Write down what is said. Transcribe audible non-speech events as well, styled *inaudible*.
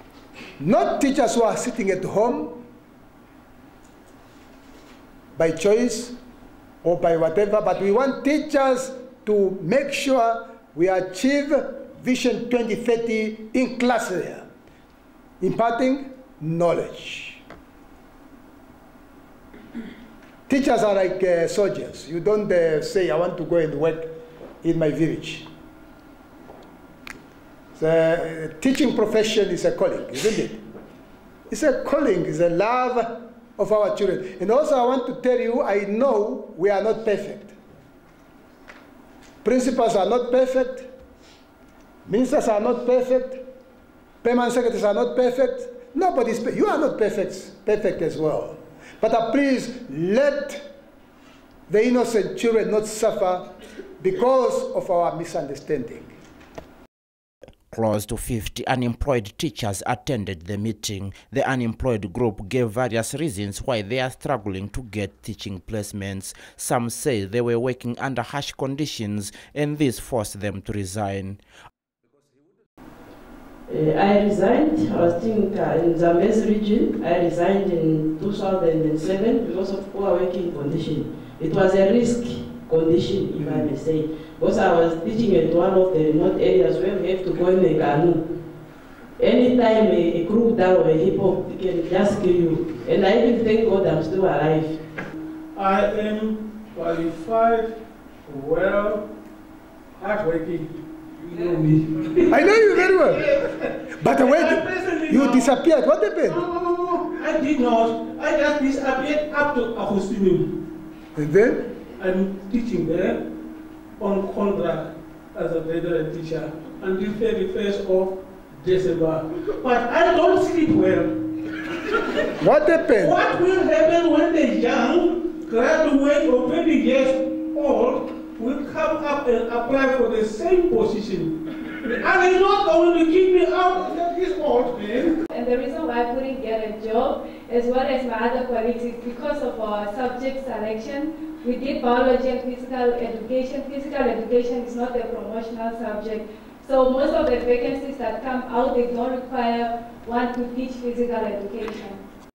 Not teachers who are sitting at home by choice or by whatever, but we want teachers to make sure we achieve Vision 2030 in class area, imparting knowledge. Teachers are like uh, soldiers. You don't uh, say, I want to go and work in my village. The teaching profession is a calling, isn't it? It's a calling, it's a love of our children. And also, I want to tell you, I know we are not perfect. Principals are not perfect. Ministers are not perfect. Permanent secretaries are not perfect. Nobody's perfect. You are not perfect, perfect as well. But uh, please let the innocent children not suffer because of our misunderstanding. Close to 50 unemployed teachers attended the meeting. The unemployed group gave various reasons why they are struggling to get teaching placements. Some say they were working under harsh conditions and this forced them to resign. Uh, I resigned, I was in, uh, in Zambezi region. I resigned in 2007 because of poor working condition. It was a risk condition, if I may say. Because I was teaching at one of the remote areas where we have to go in a canoe. Anytime a, a crew down or a hip hop can just kill you. And I even thank God I'm still alive. I am qualified, well, hardworking. You know me. *laughs* I know you very well. But the way you disappeared, what happened? No, no, no, no. I did not. I just disappeared up to Agostino. And then? I'm teaching there on contract as a veteran teacher until 31st of December. But I don't sleep well. What happened? What will happen when the young graduate or 20 years old and apply for the same position? Are they not going to kick me out of this old man? And the reason why I couldn't get a job, as well as my other colleagues, is because of our subject selection. We did biology and physical education. Physical education is not a promotional subject. So most of the vacancies that come out, they don't require one to teach physical education.